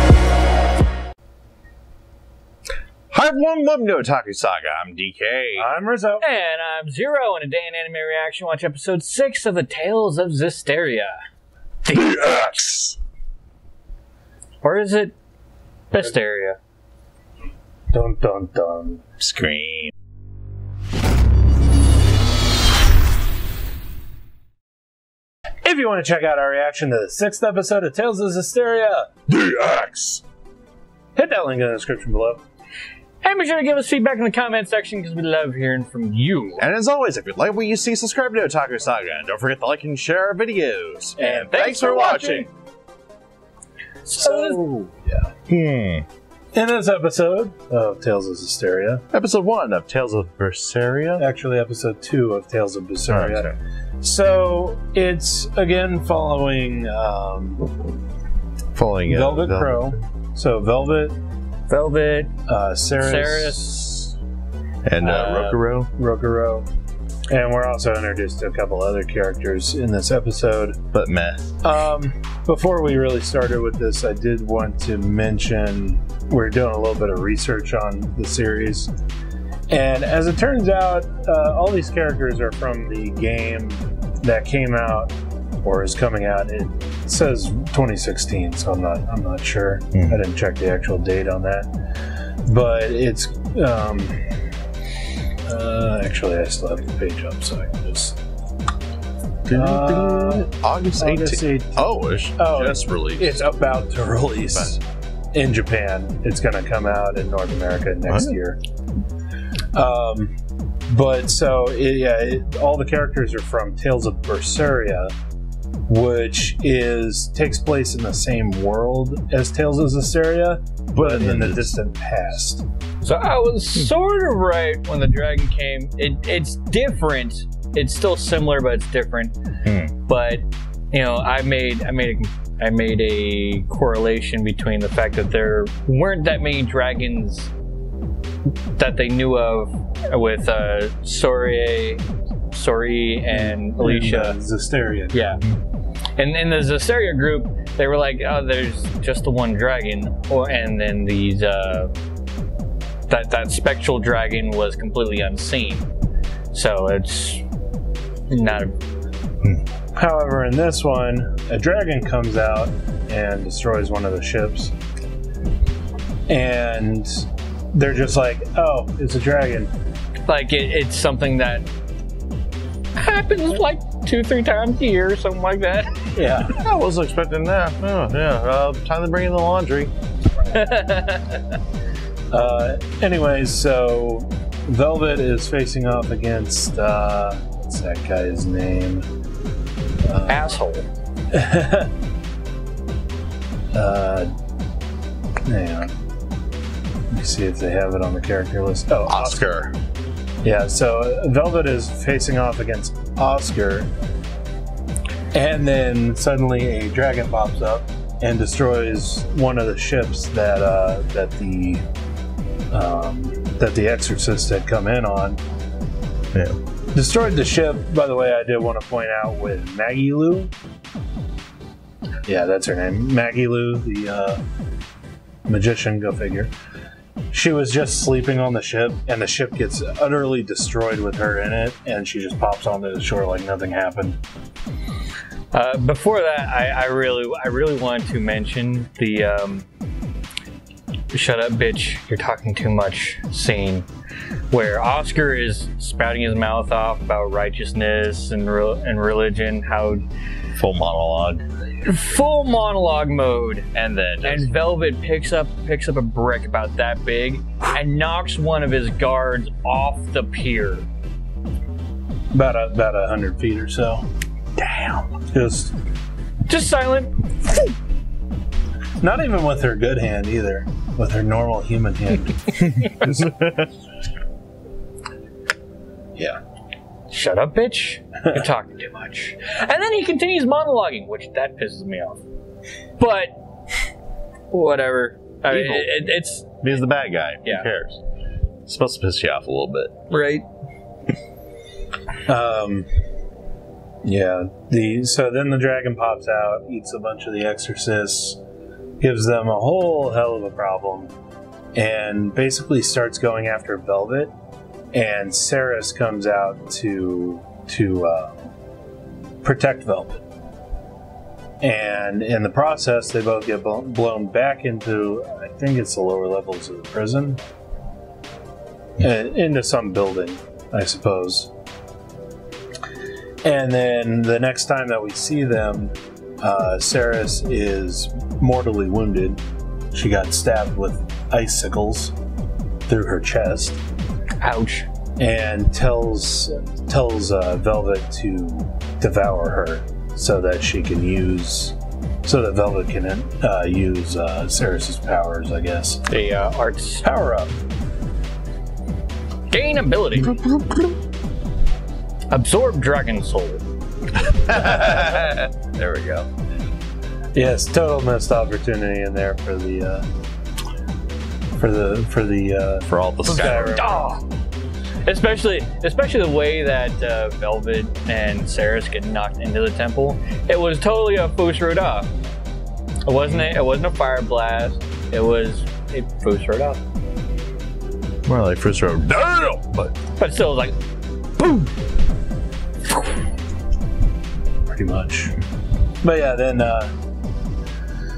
everyone, welcome to Otaku Saga. I'm DK. I'm Rizzo. And I'm Zero, and a day in anime reaction. Watch episode six of the Tales of Zestiria. DX. Or is it Besteria? Dun dun dun. Scream. If you want to check out our reaction to the sixth episode of Tales of Zestiria, DX. hit that link in the description below. And be sure to give us feedback in the comment section because we love hearing from you. And as always, if you like what you see, subscribe to Otaku Saga. And don't forget to like and share our videos. And thanks for watching. So, yeah. Hmm. In this episode of Tales of Zestiria, Episode 1 of Tales of Berseria. actually episode two of Tales of Berseria. Okay. So it's again following um, Following uh, Velvet Vel- Crow. So Velvet, Velvet, uh, Ceres, Ceres. And uh, Uh, Rokuro. Rokuro. And we're also introduced to a couple other characters in this episode. But meh. Um, before we really started with this, I did want to mention we're doing a little bit of research on the series. And as it turns out, uh, all these characters are from the game that came out or is coming out. It says 2016, so I'm not I'm not sure. Hmm. I didn't check the actual date on that. But it's um, uh, actually I still have the page up, so I can just Uh, August 18th. August 18th. Oh, it's Oh, just released. It's about to release in Japan. It's going to come out in North America next Wow. year. Um, but so it, yeah, it, all the characters are from Tales of Berseria, which is takes place in the same world as Tales of Zestiria, but in the distant past. So I was sort of right when the dragon came. It, it's different. It's still similar, but it's different. Hmm. But you know, I made I made a I made a correlation between the fact that there weren't that many dragons that they knew of with uh, Sorey, Sorey, and Alisha. And, uh. Yeah. And in the Zestiria group, they were like, oh, there's just the one dragon. Or, and then these, uh, that, that spectral dragon was completely unseen. So it's not a, However, in this one, a dragon comes out and destroys one of the ships. And they're just like, oh, it's a dragon. like, it, it's something that happens like two, three times a year, something like that. Yeah. I wasn't expecting that. Oh, yeah. Uh, time to bring in the laundry. Uh, anyways, so Velvet is facing off against, uh, what's that guy's name? Uh, Asshole. uh, hang on. Let me see if they have it on the character list. Oh, Oscar. Yeah, so uh, Velvet is facing off against Oscar, and then suddenly a dragon pops up and destroys one of the ships that uh, that the um, that the Exorcist had come in on. Yeah. Destroyed the ship. By the way, I did want to point out with Magilou. Yeah, that's her name, Magilou, the uh, magician. Go figure she was just sleeping on the ship and the ship gets utterly destroyed with her in it and she just pops onto the shore like nothing happened Uh, before that, I, I really, I really wanted to mention the um, "Shut up, bitch! You're talking too much" scene, where Oscar is spouting his mouth off about righteousness and re- and religion, how Full monologue. full monologue mode, And then just, and Velvet picks up picks up a brick about that big and knocks one of his guards off the pier. about a, about a hundred feet or so damn. just Just silent. not even with her good hand either with her normal human hand yeah Shut up, bitch. You're talking too much. And then he continues monologuing, which that pisses me off. But whatever. I mean, Evil. it, it's He's the bad guy. Yeah. Who cares? It's supposed to piss you off a little bit. right. um Yeah. The so then the dragon pops out, eats a bunch of the exorcists, gives them a whole hell of a problem, and basically starts going after Velvet. And Ceres comes out to to uh, protect Velvet. And in the process, they both get blown back into, I think it's the lower levels of the prison, uh, into some building, I suppose. And then the next time that we see them, uh, Ceres is mortally wounded. She got stabbed with icicles through her chest, Ouch. and tells tells uh, Velvet to devour her so that she can use so that Velvet can uh, use uh, Ceres's powers. I guess The uh, arts power up. gain ability. Absorb dragon soul. there we go. Yes, total missed opportunity in there for the uh, for the for the uh, For all the Skyrim. Ah! Especially, especially the way that uh, Velvet and Ceres get knocked into the temple. It was totally a Fus Ro Dah. It wasn't. A, it wasn't a fire blast. It was a Fus Ro Dah. More like first row. Damn! But But still, it like, boom. Pretty much. But yeah, then uh,